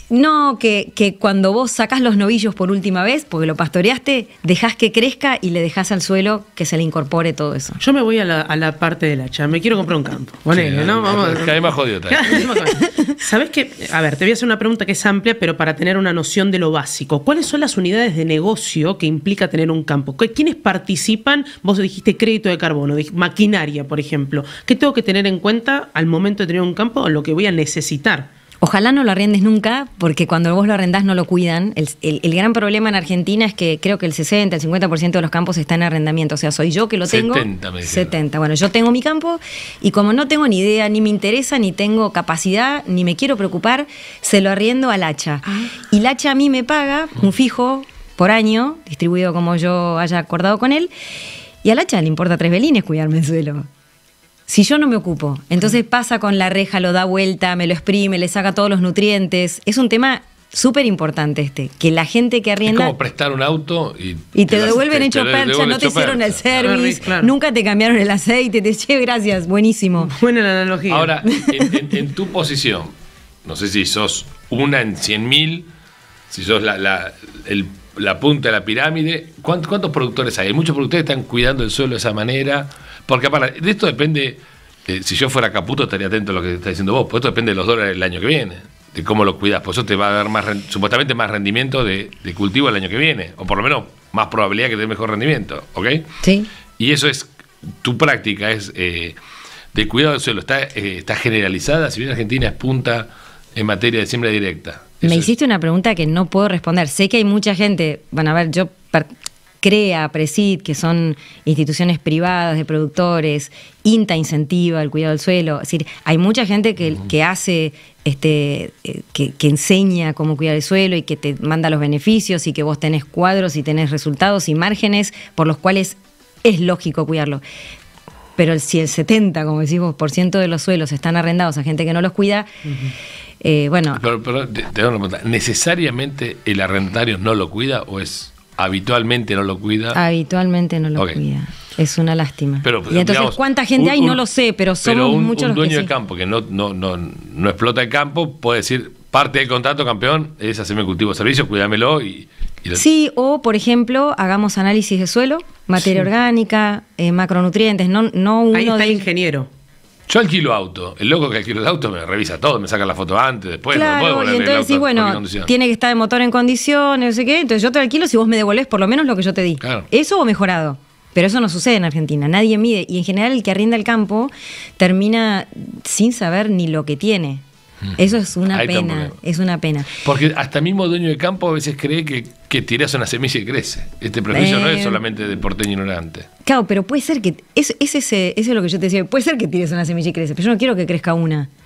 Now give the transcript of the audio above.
No, que, que cuando vos sacás los novillos por última vez, porque lo pastoreaste, dejás que crezca y le dejás al suelo que se le incorpore todo eso. Yo me voy a la, a la parte del hacha. Me quiero comprar un campo. Ponele, Sí, ¿no? Vamos. Vez más jodido. ¿Sabes qué? A ver, te voy a hacer una pregunta que es amplia, pero para tener una noción de lo básico. ¿Cuáles son las unidades de negocio que implica tener un campo? ¿Qué- ¿Quiénes participan? Vos dijiste crédito de carbono, maquinaria, por ejemplo. ¿Qué tengo que tener en cuenta al momento de tener un campo o lo que voy a necesitar? Ojalá no lo arrendes nunca, porque cuando vos lo arrendás no lo cuidan. El, el- el gran problema en Argentina es que creo que el 60, el 50% de los campos están en arrendamiento. O sea, soy yo que lo tengo. 70 me dijeron. 70. Bueno, yo tengo mi campo y como no tengo ni idea, ni me interesa, ni tengo capacidad, ni me quiero preocupar, se lo arriendo al hacha. Y el hacha a mí me paga un fijo por año, distribuido como yo haya acordado con él. Y al hacha le importa tres velines cuidarme el suelo. Si yo no me ocupo, entonces pasa con la reja, lo da vuelta, me lo exprime, le saca todos los nutrientes. Es un tema súper importante este, que la gente que Es arrienda... como prestar un auto y, Y te, lo- devuelven te- hecho te percha, devuelven no te hicieron el service, Claro. nunca te cambiaron el aceite, te che, gracias, buenísimo. Buena la analogía. Ahora, en, en- en tu posición, no sé si sos una en 100.000, si sos la, la- el- la punta de la pirámide, ¿cuántos, cuántos productores hay? Hay muchos productores que están cuidando el suelo de esa manera, porque aparte, de esto depende, eh, si yo fuera Caputo estaría atento a lo que está diciendo vos, pues esto depende de los dólares del año que viene, de cómo lo cuidas, pues eso te va a dar más, supuestamente más rendimiento de, de cultivo el año que viene, o por lo menos más probabilidad que te dé mejor rendimiento, ¿ok? Sí. Y eso es, tu práctica es eh, de cuidado del suelo, está, eh, está generalizada, si bien Argentina es punta en materia de siembra directa. Me hiciste una pregunta que no puedo responder. Sé que hay mucha gente, bueno, a ver, yo CREA, PRESID, que son instituciones privadas de productores, INTA incentiva el cuidado del suelo. Es decir, hay mucha gente que, que hace, este, eh, que, que enseña cómo cuidar el suelo y que te manda los beneficios y que vos tenés cuadros y tenés resultados y márgenes por los cuales es lógico cuidarlo. Pero si el 70, como decimos, por ciento de los suelos están arrendados a gente que no los cuida, eh, bueno, Pero, pero te, te hago una pregunta, ¿necesariamente el arrendatario no lo cuida o es habitualmente no lo cuida? Habitualmente no lo Ok. cuida. Es una lástima. Pero, y entonces, digamos, ¿cuánta gente un- hay? no un- lo sé, pero somos un, muchos un los dueño que de sí. campo que no, no, no, no explota el campo puede decir, parte del contrato, campeón, es hacerme cultivo de servicio, cuídamelo y... y Sí, o por ejemplo, hagamos análisis de suelo, materia orgánica, eh, macronutrientes, no, no uno Ahí está de el ingeniero. Yo alquilo auto. El loco que alquilo el auto me revisa todo, me saca la foto antes, después. no puedo Claro, y entonces sí, bueno, tiene que estar el motor en condiciones, no sé qué, entonces yo te alquilo si vos me devolvés por lo menos lo que yo te di. Claro. Eso o mejorado. Pero eso no sucede en Argentina, nadie mide. Y en general el que arrienda el campo termina sin saber ni lo que tiene. Eso es una. Ahí está un pena, es una pena. Porque hasta mismo dueño de campo a veces cree que, que tirás una semilla y crece. Este prejuicio no es Eh. solamente de porteño ignorante. Claro, pero puede ser que. Es, es ese, eso es lo que yo te decía. Puede ser que tires una semilla y crece, pero yo no quiero que crezca una.